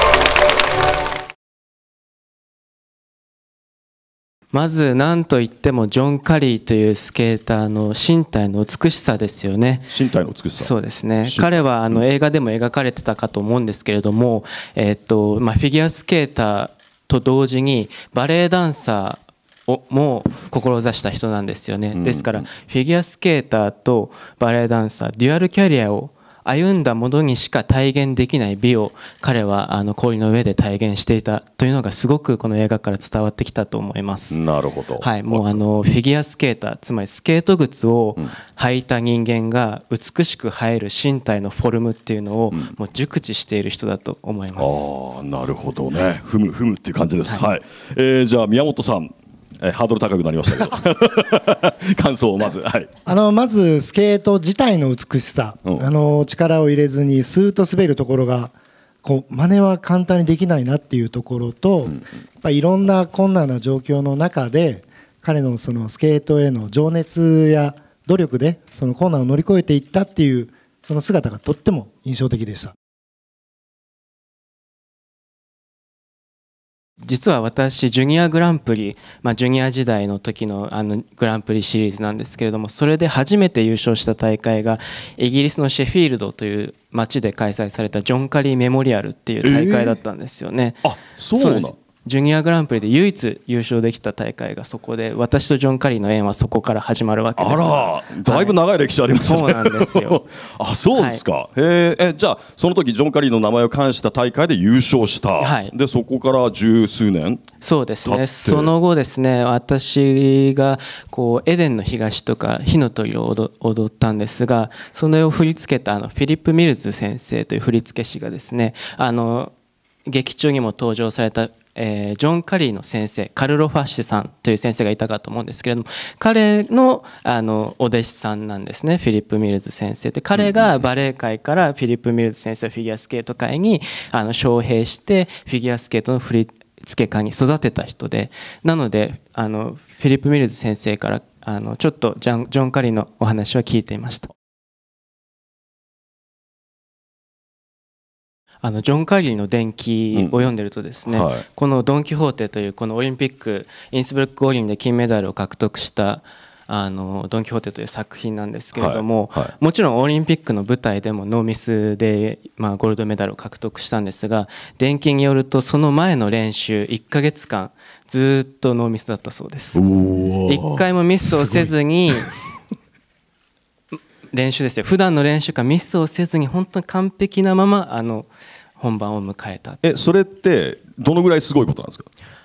まず何といってもジョン・カリーというスケーターの身体の美しさですよね。身体の美しさ。そうですね。彼はあの映画でも描かれてたかと思うんですけれども、えーとまあ、フィギュアスケーターと同時にバレエダンサーをも志した人なんですよね、ですからフィギュアスケーターとバレエダンサーデュアルキャリアを歩んだものにしか体現できない美を彼はあの氷の上で体現していたというのがすごくこの映画から伝わってきたと思います。なるほど。はい、もうあのフィギュアスケーターつまりスケート靴を履いた人間が美しく映える身体のフォルムっていうのをもう熟知している人だと思います。ああなるほどね。踏む踏むっていう感じです。はい、えーじゃあ宮本さん、えーハードル高くなりましたけど。感想をまずはい。あのまずスケート自体の美しさ、うん。あの力を入れずにスーッと滑るところがこう真似は簡単にできないなっていうところと、やっぱいろんな困難な状況の中で彼のそのスケートへの情熱や努力でその困難を乗り越えていったっていうその姿がとっても印象的でした。実は私ジュニアグランプリ、まあ、ジュニア時代の時のあのグランプリシリーズなんですけれどもそれで初めて優勝した大会がイギリスのシェフィールドという町で開催されたジョン・カリー・メモリアルっていう大会だったんですよね。あそうなんですジュニアグランプリで唯一優勝できた大会がそこで私とジョン・カリーの縁はそこから始まるわけです。あらだいぶ長い歴史ありますね、そうなんですよ。あそうですか、へーえじゃあその時ジョン・カリーの名前を冠した大会で優勝した、はい。でそこから十数年そうですね。その後ですね私がこうエデンの東とか火の鳥を踊踊ったんですがそれを振り付けたあのフィリップ・ミルズ先生という振付師がですねあの劇中にも登場された、えージョン・カリーの先生カルロ・ファッシュさんという先生がいたかと思うんですけれども彼のあのお弟子さんなんですねフィリップ・ミルズ先生。で彼がバレエ界からフィリップ・ミルズ先生をフィギュアスケート界にあの招聘してフィギュアスケートの振り付け家に育てた人でなのであのフィリップ・ミルズ先生からあのちょっとジョン・カリーのお話は聞いていましたあのジョン・カリーの伝記を読んでるとですね、うんはい。この「ドン・キホーテ」というこのオリンピックインスブルック五輪で金メダルを獲得したあのドン・キホーテという作品なんですけれども、はい。はい。もちろんオリンピックの舞台でもノーミスで、まあ、ゴールドメダルを獲得したんですが伝記によるとその前の練習1ヶ月間ずっとノーミスだったそうです。お一回もミスをせずに練習ですよ。普段の練習からミスをせずに本当に完璧なままあの本番を迎えたえそれってどのぐらいすごいことなんですか、